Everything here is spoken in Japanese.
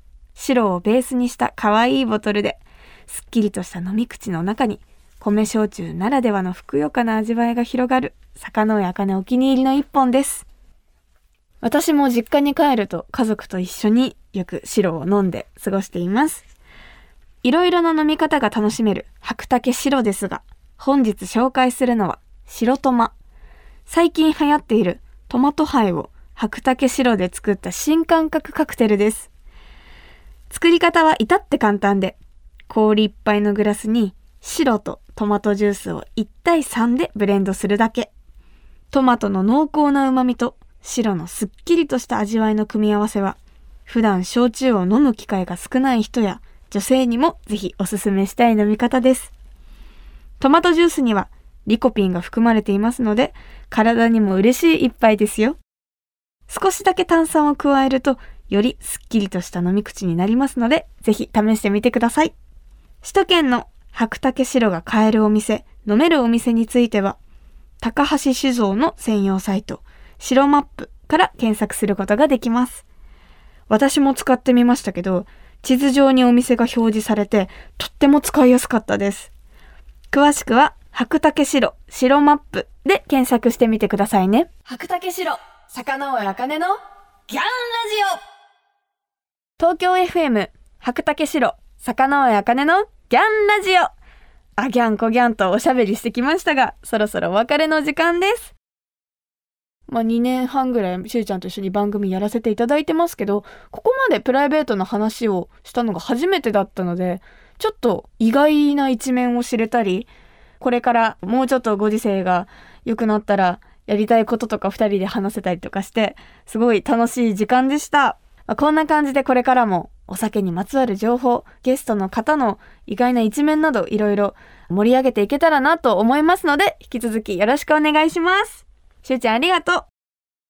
白をベースにした可愛いボトルで、すっきりとした飲み口の中に、米焼酎ならではのふくよかな味わいが広がる、坂上茜お気に入りの一本です。私も実家に帰ると家族と一緒によく白を飲んで過ごしています。いろいろな飲み方が楽しめる白竹白ですが、本日紹介するのは白トマ。最近流行っているトマトハイを白竹白で作った新感覚カクテルです。作り方は至って簡単で、氷いっぱいのグラスに白とトマトジュースを1対3でブレンドするだけ。トマトの濃厚な旨味と白のすっきりとした味わいの組み合わせは、普段焼酎を飲む機会が少ない人や女性にもぜひおすすめしたい飲み方です。トマトジュースにはリコピンが含まれていますので、体にも嬉しい一杯ですよ。少しだけ炭酸を加えると、よりすっきりとした飲み口になりますので、ぜひ試してみてください。首都圏の白竹白が買えるお店、飲めるお店については、高橋酒造の専用サイト、白マップから検索することができます。私も使ってみましたけど、地図上にお店が表示されて、とっても使いやすかったです。詳しくは、白竹白、白マップで検索してみてくださいね。白竹白、坂上茜のギャンラジオ東京 FM、白竹白、坂上茜のギャンラジオあギャンこギャンとおしゃべりしてきましたが、そろそろお別れの時間です。まあ2年半ぐらい、しゅうちゃんと一緒に番組やらせていただいてますけど、ここまでプライベートの話をしたのが初めてだったので、ちょっと意外な一面を知れたり、これからもうちょっとご時世が良くなったら、やりたいこととか二人で話せたりとかして、すごい楽しい時間でした。まあこんな感じでこれからもお酒にまつわる情報、ゲストの方の意外な一面などいろいろ盛り上げていけたらなと思いますので、引き続きよろしくお願いします。しゅうちゃんありがとう。